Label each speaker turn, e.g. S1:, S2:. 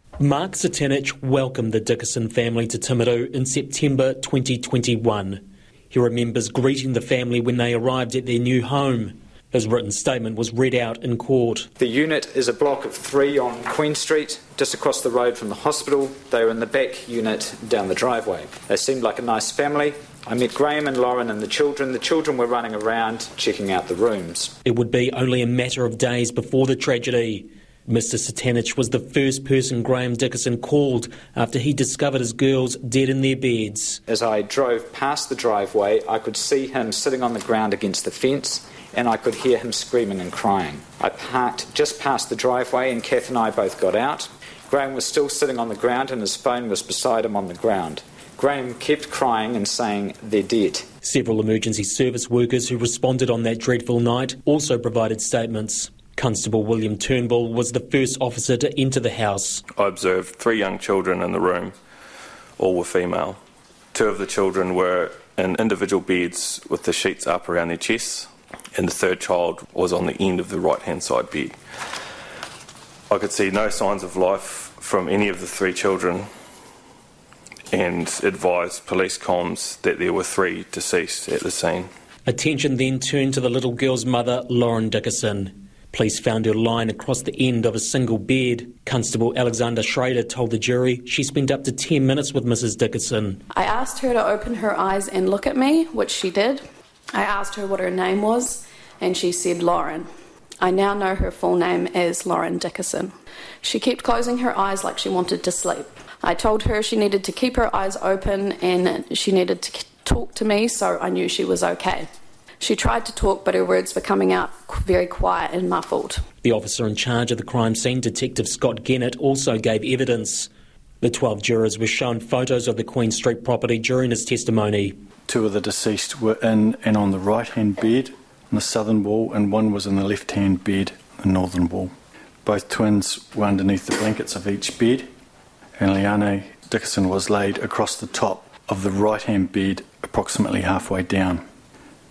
S1: Mark Satanich welcomed the Dickason family to Timaru in September 2021. He remembers greeting the family when they arrived at their new home. His written statement was read out in court.
S2: The unit is a block of three on Queen Street, just across the road from the hospital. They were in the back unit down the driveway. They seemed like a nice family. I met Graham and Lauren and the children. The children were running around checking out the rooms.
S1: It would be only a matter of days before the tragedy. Mr. Satanich was the first person Graham Dickason called after he discovered his girls dead in their beds.
S2: As I drove past the driveway, I could see him sitting on the ground against the fence and I could hear him screaming and crying. I parked just past the driveway and Kath and I both got out. Graham was still sitting on the ground and his phone was beside him on the ground. Graham kept crying and saying, They're dead.
S1: Several emergency service workers who responded on that dreadful night also provided statements. Constable William Turnbull was the first officer to enter the house.
S3: I observed three young children in the room. All were female. Two of the children were in individual beds with the sheets up around their chests, and the third child was on the end of the right hand side bed. I could see no signs of life from any of the three children and advised police comms that there were three deceased at the scene.
S1: Attention then turned to the little girl's mother, Lauren Dickason. Police found her lying across the end of a single bed. Constable Alexander Schrader told the jury she spent up to 10 minutes with Mrs. Dickason.
S4: I asked her to open her eyes and look at me, which she did. I asked her what her name was, and she said Lauren. I now know her full name as Lauren Dickason. She kept closing her eyes like she wanted to sleep. I told her she needed to keep her eyes open and she needed to talk to me, so I knew she was okay. She tried to talk, but her words were coming out very quiet and muffled.
S1: The officer in charge of the crime scene, Detective Scott Gennett, also gave evidence. The 12 jurors were shown photos of the Queen Street property during his testimony.
S5: Two of the deceased were in and on the right hand bed on the southern wall, and one was in the left hand bed the northern wall. Both twins were underneath the blankets of each bed and Liane Dickason was laid across the top of the right hand bed, approximately halfway down.